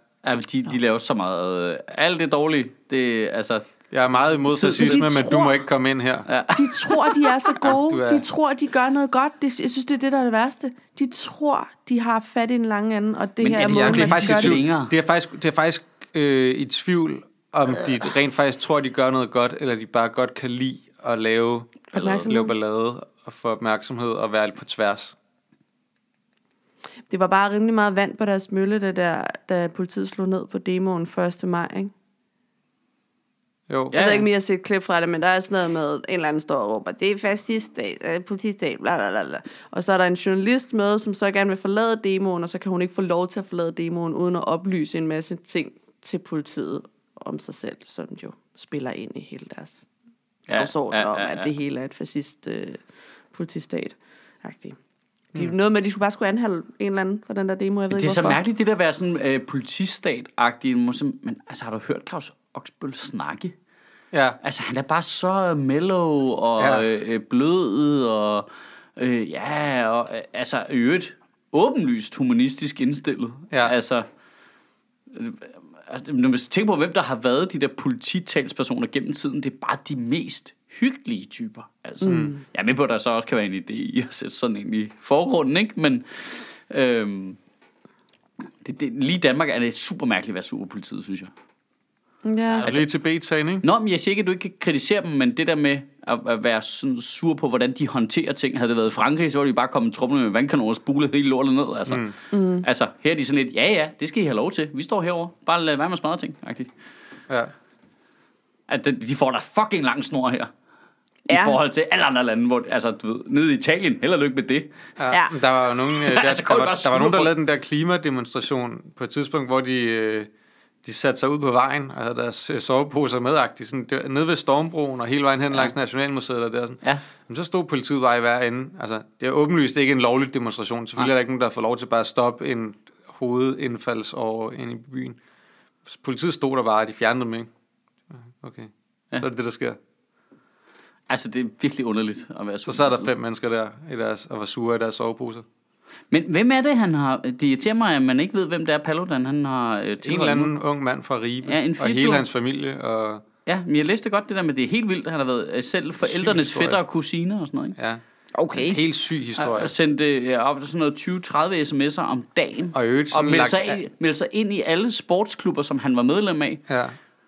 Ja, men de, de laver så meget... øh, Alt det dårlige, det er altså... Jeg er meget imod Så de fascisme, men du tror- må ikke komme ind her. Ja. De tror, de er så Du gode. er- De tror, de gør noget godt. Det, jeg synes, det er det, der er det værste. De tror, de har fat i en lang ende, og det Men her er er de- Ja, måden, det er man faktisk i gør ikke det. tvivl. længere. Det er faktisk, det er faktisk øh, i tvivl, om de rent faktisk tror, de gør noget godt, eller de bare godt kan lide at lave, Opmærksomhed. lave ballade og få opmærksomhed og være lidt på tværs. Det var bare rimelig meget vand på deres mølle, det der, da politiet slog ned på demoen 1. maj. Ikke? Jo. Ja, Jeg ved ja. ikke, om I har set et klip fra det, men der er sådan noget med, en eller anden står og råber, det er fasciststat, øh, politistat, bla, bla, bla, bla. Og så er der en journalist med, som så gerne vil forlade demoen, og så kan hun ikke få lov til at forlade demoen, uden at oplyse en masse ting til politiet om sig selv, som jo spiller ind i hele deres ja, dagsorden ja, ja, ja. om, at det hele er et fascist øh, politistat. -agtigt. De, mm. Noget med, at de skulle bare skulle anholde en eller anden for den der demo, jeg ved Det ikke er så hvorfor. mærkeligt, det der at være sådan øh, politistat-agtig. Man må simpelthen- Men altså, har du hørt Claus Oxbøl snakke? ja. Altså, han er bare så mellow og Ja. ja. øh, blød og... Øh, ja, og, øh, altså, i øvrigt åbenlyst humanistisk indstillet. Ja. Altså, øh, altså, når man tænker på, hvem der har været de der polititalspersoner gennem tiden, det er bare de mest hyggelige typer. Altså, mm. Jeg er med på, at der så også kan være en idé i at sætte sådan en i forgrunden, ikke? Men øhm, det, det, lige i Danmark er det super mærkeligt at være sur på politiet, synes jeg. Ja. Altså, lige til B-tagen, ikke? Nå, men jeg siger ikke, at du ikke kan kritisere dem, men det der med at, at være sådan sur på, hvordan de håndterer ting. Havde det været i Frankrig, så ville de bare kommet trumlende med vandkanoner og spulet hele lortet ned. Altså. Mm. Mm. altså, her er de sådan lidt, ja ja, det skal I have lov til. Vi står herover. Bare lad være med at smadre ting. -agtigt. Ja. At de, de får da fucking lang snor her. Ja. Ja. I forhold til alle andre lande, hvor, altså, du ved, nede i Italien, held og lykke med det. Ja. Ja. men Der var jo nogen, øh, der, Altså, der, kom var, bare der var nogen, der skulderfolk. lavede den der klimademonstration på et tidspunkt, hvor de, øh, de satte sig ud på vejen og havde deres øh, soveposer med agtigt, sådan, det, var nede ved Stormbroen og hele vejen hen ja. langs Nationalmuseet og der sådan. Ja. Men så stod politiet bare i hver ende. Altså, det er åbenlyst ikke en lovlig demonstration. Selvfølgelig er der ikke nogen, der får lov til bare at stoppe en hovedindfalds over ind i byen. Politiet stod der bare, og de fjernede dem, ikke? Okay. Ja. Ja. Så er det det, der sker. Altså, det er virkelig underligt at være sur. Så sad der fem mennesker der i deres, og var sure i deres soveposer. Men hvem er det, han har... Det irriterer mig, at man ikke ved, hvem det er, Paludan, han har... Øh, En eller anden ung mand fra Ribe, Ja, en og hele firetur. hans familie, og Ja, men jeg læste godt det der med, det er helt vildt, at han har været øh, selv forældrenes historie. fætter og kusiner og sådan noget, ikke? ja, Okay. en helt syg Og historie. og sendte øh, op til sådan noget 20-30 sms'er om dagen. Og i øvrigt og sådan meldte lagt- sig, ind, meldte sig ind i alle sportsklubber, som han var medlem af. Ja.